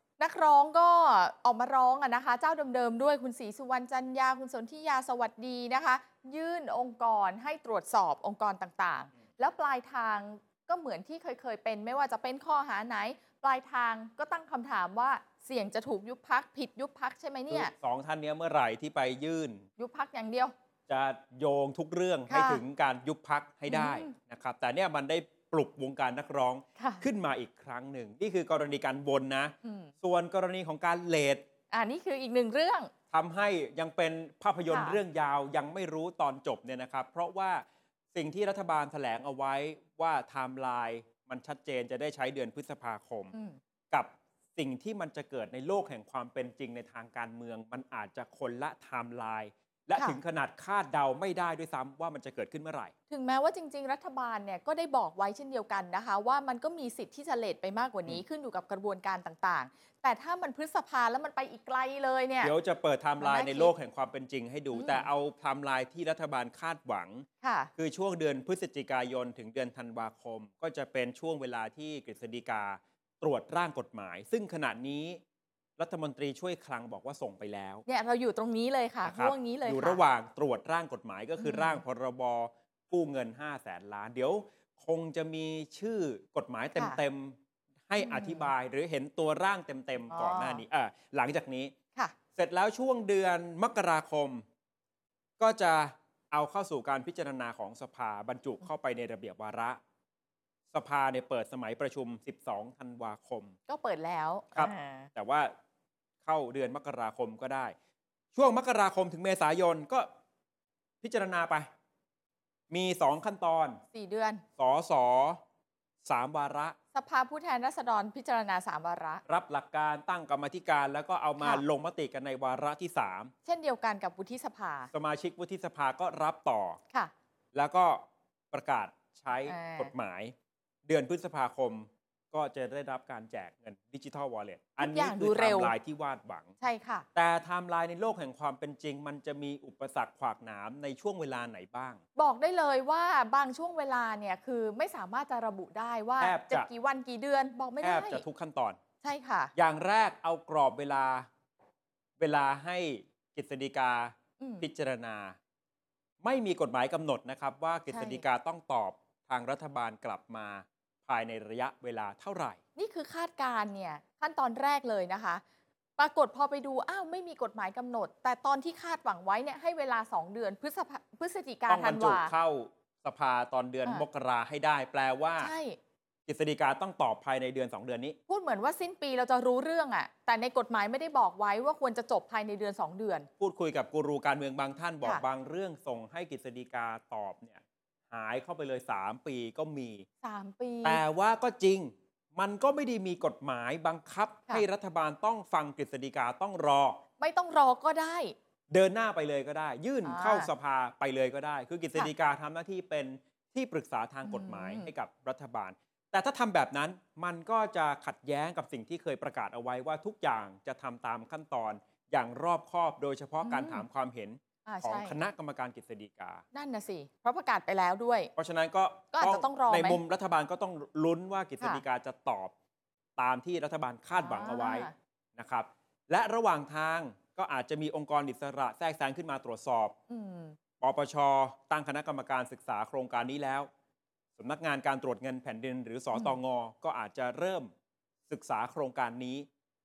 นักร้องก็ออกมาร้องอะนะคะ เจ้าเดิมๆด้วยคุณศรีสุวรรณจันยาคุณสนธิยาสวัสดีนะคะ ยื่นองค์กรให้ตรวจสอบองค์กรต่างๆ แล้วปลายทางก็เหมือนที่เคยๆเป็น ไม่ว่าจะเป็นข้อหาไหน ปลายทางก็ตั้งคำถามว่าเสี่ยงจะถูกยุบพักผิดยุบพักใช่ไหม คื เนี่ย สองท่านเนี้ยเมื่อไหร่ที่ไปยื่น ยุบพักอย่างเดียว จะโยงทุกเรื่อง ค่ะ ให้ถึงการยุบพักให้ได้ อืม นะครับ แต่เนี่ยมันได้ปลุกวงการนักร้อง ค่ะ ขึ้นมาอีกครั้งหนึ่งนี่คือกรณีการวนนะ อืม ส่วนกรณีของการเลท อ่านี่คืออีกหนึ่งเรื่อง ทำให้ยังเป็นภาพยนตร์ ค่ะ เรื่องยาวยังไม่รู้ตอนจบเนี่ยนะครับ เพราะว่าสิ่งที่รัฐบาลแถลงเอาไว้ว่าไทม์ไลน์มันชัดเจนจะได้ใช้เดือนพฤษภาคม อืม กับสิ่งที่มันจะเกิดในโลกแห่งความเป็นจริงในทางการเมือง มันอาจจะคนละไทม์ไลน์ และ ค่ะ ถึงขนาดคาดเดาไม่ได้ด้วยซ้ำว่ามันจะเกิดขึ้นเมื่อไหร่ ถึงแม้ว่าจริง ๆ รัฐบาลเนี่ยก็ได้บอกไว้เช่นเดียวกันนะคะ ว่ามันก็มีสิทธิ์ที่จะเลทไปมากกว่านี้ขึ้นอยู่กับกระบวนการต่างๆ แต่ถ้ามันพฤษภาแล้วมันไปอีกไกลเลยเนี่ย เดี๋ยวจะเปิดไทม์ไล มัน น์ น่า ใน คิด โลกแห่งความเป็นจริงให้ดู อืม แต่เอาไทม์ไลน์ที่รัฐบาลคาดหวัง ค่ะ คือช่วงเดือนพฤศจิกายนถึงเดือนธันวาคม ก็จะเป็นช่วงเวลาที่กฤษฎีกาตรวจร่างกฎหมาย ซึ่งขณะนี้รัฐมนตรีช่วยคลังบอกว่าส่งไปแล้ว เนี่ยเราอยู่ตรงนี้เลยค่ะ นะครับ ห่วงนี้เลย อยู่ ค่ ระหว่างตรวจร่างกฎหมายก็คืออ ม ร่างพรบกู้เงิน 5 0 0แสนล้าน เดี๋ยวคงจะมีชื่อกฎหมาย ค่ะ เต็มๆให้ อืม อธิบายหรือเห็นตัวร่างเต็ม อ๋อ ๆก่อนหน้านี้อ่ะหลังจากนี้ ค่ะ เสร็จแล้วช่วงเดือนมกราคม ก็จะเอาเข้าสู่การพิจารณาของสภาบรรจุเข้าไปในระเบียบวาระ สภาเนี่ยเปิดสมัยประชุม 12 ธันวาคม ก็เปิดแล้ว ครับ อ่า แต่ว่าเข้าเดือนมกราคมก็ได้ ช่วงมกราคมถึงเมษายนก็พิจารณาไป มี 2 ขั้นตอน สี่เดือน สอสอสามวาระ สภาผู้แทนราษฎรพิจารณาสามวาระ รับหลักการตั้งกรรมธิการ แล้วก็เอามา ค่ะ ลงมติกันในวาระที่ 3 เช่นเดียวกันกับวุฒิสภา สมาชิกวุฒิสภาก็รับต่อ ค่ะ แล้วก็ประกาศใช้ อ่าก ฎหมาย เดือนพฤษภาคมก็จะได้รับการแจกเงินดิจิทัลวอลเล็ตอัน ทุกอ นี้ ย่าง คื ดู อไท เร็ว ม์ไลน์ที่วาดหวัง ใช่ค่ะ แต่ไทม์ไลน์ในโลกแห่งความเป็นจริง มันจะมีอุปสรรคขวากหนามในช่วงเวลาไหนบ้าง บอกได้เลยว่าบางช่วงเวลาเนี่ยคือไม่สามารถจะระบุได้ว่า แทบจะ จะกี่วันกี่เดือนบอกไม่ แท ได้ บจะทุกขั้นตอน ใช่ค่ะ อย่างแรกเอากรอบเวลาเวลาให้กฤษฎีกา อืม พิจารณา ไม่มีกฎหมายกำหนดนะครับว่ากฤษฎีกาต้องตอบทางรัฐบาลกลับมาภายในระยะเวลาเท่าไหร่ นี่คือคาดการณ์เนี่ยขั้นตอนแรกเลยนะคะ ปรากฏพอไปดูอ้าวไม่มีกฎหมายกำหนด แต่ตอนที่คาดหวังไว้เนี่ยให้เวลา 2 เดือนพฤษภาพฤศจิกา ต้องบ ธันรรจุ วา เข้าสภาตอนเดือน อ่าม มกราให้ได้ แปลว่า ใช่ กฤษฎีกาต้องตอบภายในเดือน 2 เดือนนี้ พูดเหมือนว่าสิ้นปีเราจะรู้เรื่องอะแต่ในกฎหมายไม่ได้บอกไว้ว่าควรจะจบภายในเดือนสองเดือน พูดคุยกับกูรูการเมืองบางท่านบอก ค่ะ บางเรื่องส่งให้กฤษฎีกาตอบเนี่ยหายเข้าไปเลย 3 ปีก็มี สามปี แต่ว่าก็จริง มันก็ไม่ได้มีกฎหมายบังคับ ค่ะ ให้รัฐบาลต้องฟังกฤษฎีกาต้องรอ ไม่ต้องรอก็ได้ เดินหน้าไปเลยก็ได้ ยื่น อ่า เข้าสภาไปเลยก็ได้ คือกฤษฎีกาทำหน้าที่เป็นที่ปรึกษาทางกฎหมาย อืม ให้กับรัฐบาล แต่ถ้าทำแบบนั้นมันก็จะขัดแย้งกับสิ่งที่เคยประกาศเอาไว้ว่าทุกอย่างจะทำตามขั้นตอนอย่างรอบคอบ โดยเฉพาะการถามความเห็น อ่า ของ ใช่ คณะกรรมการกฤษฎีกา นั่นนะสิ เพราะประกาศไปแล้วด้วย เพราะฉะนั้นก็ ก็อาจจะต้องรอไหม ในมุมรัฐบาลก็ต้องลุ้นว่ากฤษฎีกาจะตอบตามที่รัฐบาลคาดหวังเอาไว้ อ่า นะครับ และระหว่างทางก็อาจจะมีองค์กรอิสระแทรกแซงขึ้นมาตรวจสอบ อืม ปปช ตั้งคณะกรรมการศึกษาโครงการนี้แล้วสำนักงานการตรวจเงินแผ่นดิน หรือสอตองอก็อาจจะเริ่มศึกษาโครงการนี้